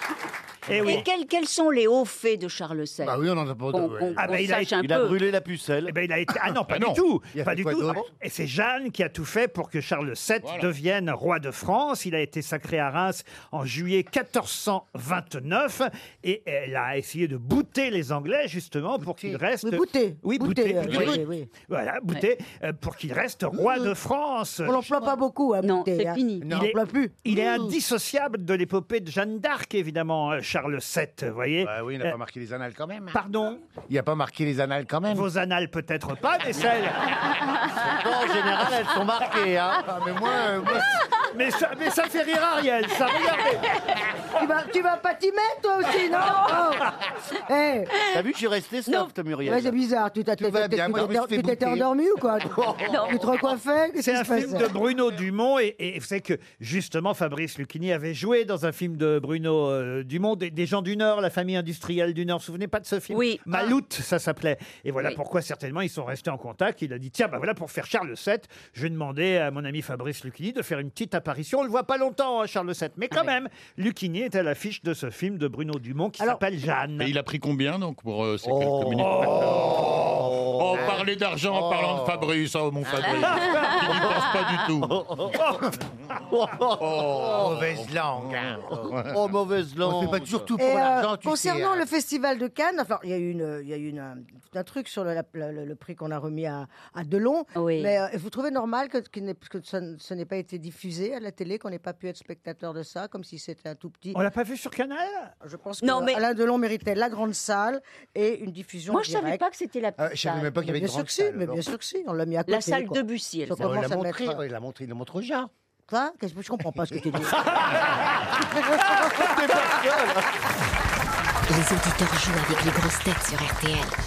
Eh oui. Et quels, quels sont les hauts faits de Charles VII Bah oui, on en a pas Qu'on- ouais. qu'on- Ah, qu'on ben, il a- sache un Il a peu. brûlé la Eh pucelle. ben, il a été... Ah non, pas Ah du non. tout. Il a Pas fait du quoi tout. d'autre Et c'est Jeanne qui a tout fait pour que Charles VII Voilà. devienne roi de France. Il a été sacré à Reims en juillet 1429 et elle a essayé de bouter les Anglais justement pour qu'ils restent. Oui, bouter. Oui, bouter. Bouter, euh, bouter. bouter, oui. Voilà, bouter euh, pour qu'il reste roi de France. On l'emploie pas beaucoup, hein, Non, bouter, c'est hein. fini. Non. On l'emploie plus. Il est indissociable de l'épopée de Jeanne d'Arc, évidemment, euh, Charles VII, vous voyez. Bah oui, il n'a Euh, pas marqué les annales quand même. Pardon, Il n'a pas marqué les annales quand même. vos annales peut-être pas, mais celles, Pourtant, en général, elles sont marquées. Hein. Ah, mais moi, euh, moi, mais ça, mais ça fait rire Ah, Ariel, ça, regardez. Tu vas, tu vas pas t'y mettre, toi aussi, non Oh. Eh, T'as vu, je suis resté soft, Muriel. ouais, c'est bizarre. Tu t'as- Tout va t'étais- bien, moi, je me suis fait tu t'étais bouter. endormi ou quoi Tu te recoiffais Qu'est-ce C'est qui un se film passe de Bruno Dumont et, et vous savez que justement Fabrice Lucchini avait joué dans un film de Bruno euh, Dumont, des, des gens du Nord, la famille industrielle du Nord. Vous vous souvenez pas de ce film Oui. Maloute, ça s'appelait. Et voilà Oui. pourquoi certainement ils sont restés en contact. Il a dit tiens, bah voilà pour faire Charles VII, je vais demander à mon ami Fabrice Lucchini de faire une petite apparition. On le voit pas longtemps hein, Charles VII, mais quand même Lucchini est à l'affiche de ce film de Bruno Dumont qui Alors- s'appelle Jeanne. Mais il a pris combien donc pour euh, ces quelques minutes Oh, parler d'argent en parlant de Fabrice, oh mon Fabrice. Il n'y pense pas du tout. Oh. Oh. mauvaise langue. hein. Oh, mauvaise On langue. fait pas surtout Et, pour l'argent, euh, tu concernant sais, le hein. festival de Cannes, enfin, il y a eu, une, il y a eu une, euh, tout un truc sur le, la- le- le- le prix qu'on a remis à, à Delon. Ah Oui. Mais euh, vous trouvez normal que, qu'il n'ait- que ça ne- ce n'ait pas été diffusé à la télé, qu'on n'ait pas pu être spectateur de ça, comme si c'était un tout petit. On l'a pas vu sur Canal Je pense que Non, mais- Alain Delon méritait la grande salle et une diffusion. Moi, je savais directe. pas que c'était la petite Ah, je savais salle. même pas qu'il y Mais avait bien une sûr grande que si, salle, mais alors. bien sûr que si, on l'a mis à côté. La salle quoi. Debussy, elle Ça Bah, s'appelle. on commence l'a à montré, on mettre- l'a montré, il l'a montré aux gens. Quoi Qu'est-ce que je comprends pas ce que tu dis Les auditeurs jouent avec les grosses têtes sur RTL.